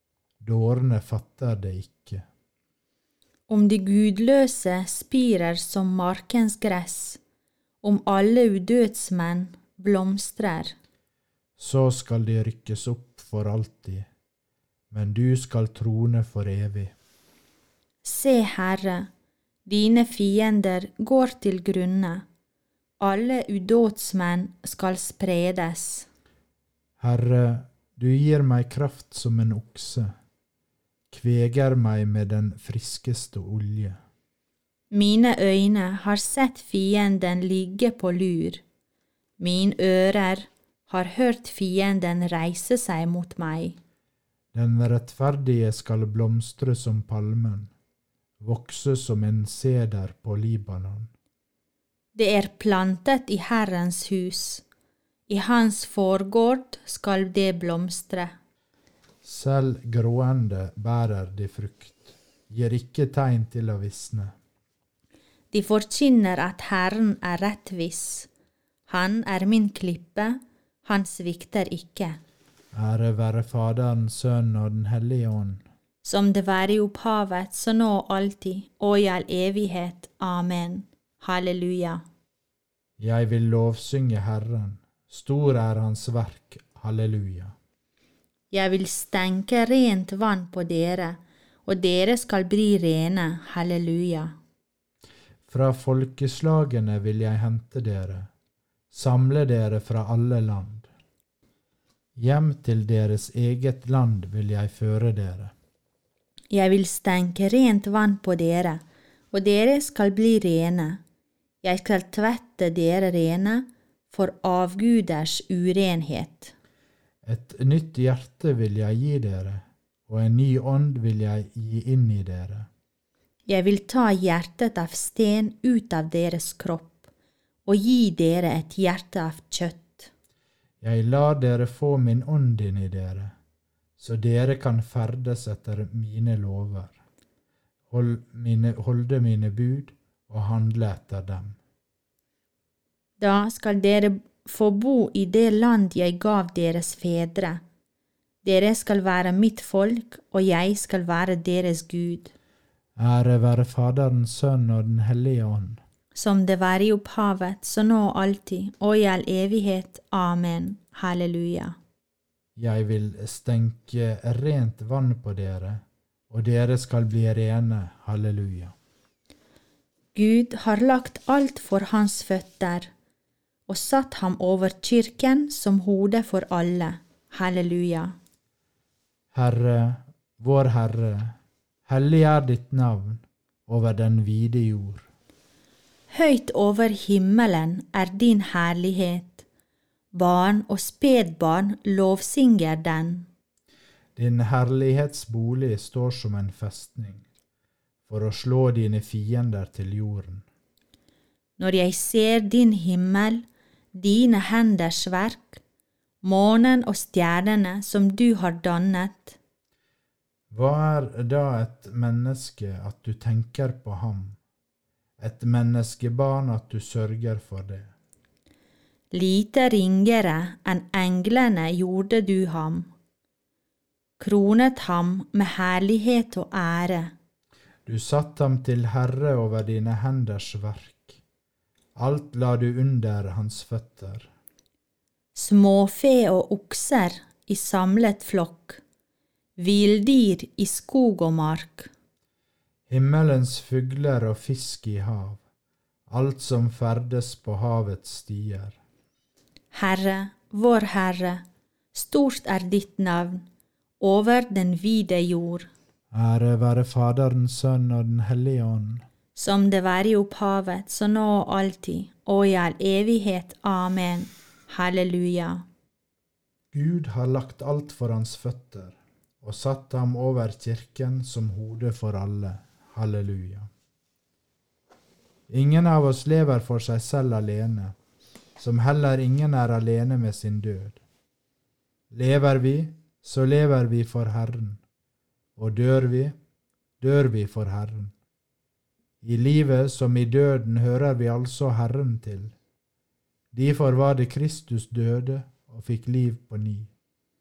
dårene fatter det ikke. Om de gudløse spirer som markens gress, om alle udødsmenn blomstrer. Så skal de rykkes opp for alltid, men du skal trone for evig. Se, Herre, dine fiender går til grunne, alle udådsmenn skal spredes. Herre, du gir meg kraft som en okse, kveger meg med den friskeste olje. Mine øyne har sett fienden ligge på lur, mine ører har hørt fienden reise seg mot meg. Den rettferdige skal blomstre som palmen, vokse som en seder på Libanon. Det er plantet i Herrens hus, i hans forgård skal det blomstre. Selv grående bærer de frukt, gir ikke tegn til å visne. De forkynner at Herren er rettvis. Han er min klippe, han svikter ikke. Ære være Faderen, Sønnen og Den hellige ånd. Som det var i opphavet, så nå og alltid, og i all evighet. Amen. Halleluja. Jeg vil lovsynge Herren. Stor er Hans verk. Halleluja. Jeg vil stenke rent vann på dere, og dere skal bli rene. Halleluja. Fra folkeslagene vil jeg hente dere, samle dere fra alle land. Hjem til deres eget land vil jeg føre dere. Jeg vil stenke rent vann på dere, og dere skal bli rene. Jeg skal tvette dere rene for avguders urenhet. Et nytt hjerte vil jeg gi dere, og en ny ånd vil jeg gi inn i dere. Jeg vil ta hjertet av sten ut av deres kropp og gi dere et hjerte av kjøtt. Jeg lar dere få min ånd inn i dere, så dere kan ferdes etter mine lover, hold mine, holde mine bud og handle etter dem. Da skal dere få bo i det land jeg gav deres fedre. Dere skal være mitt folk, og jeg skal være deres Gud. Ære være Faderens Sønnen og Den hellige ånd. Som det var i opphavet, så nå og alltid, og i all evighet. Amen. Halleluja. Jeg vil stenke rent vann på dere, og dere skal bli rene. Halleluja. Gud har lagt alt for hans føtter og satt ham over kirken som hode for alle. Halleluja. Herre, vår Herre, hellig er ditt navn over den vide jord. Høyt over himmelen er din herlighet. Barn og spedbarn lovsynger den. Din herlighetsbolig står som en festning, for å slå dine fiender til jorden. Når jeg ser din himmel, dine henders verk, månen og stjernene som du har dannet, Hva er da et menneske at du tenker på ham, et menneskebarn at du sørger for det? Lite ringere enn englene gjorde du ham, kronet ham med herlighet og ære. Du satt ham til herre over dine henders verk. Alt la du under hans føtter. småfe og okser i samlet flokk, villdyr i skog og mark, Himmelens fugler og fisk i hav, alt som ferdes på havets stier. Herre, vår Herre, stort er ditt navn, over den vide jord, Ære være Faderen, Sønn og Den hellige ånd. som det var i opphavet, så nå og alltid, og i all evighet. Amen. Halleluja. Gud har lagt alt for hans føtter og satt ham over kirken som hode for alle. Halleluja. Ingen av oss lever for seg selv alene, som heller ingen er alene med sin død. Lever vi, så lever vi for Herren, og dør vi, dør vi for Herren. I livet som i døden hører vi altså Herren til. Derfor var det Kristus døde og fikk liv på ny,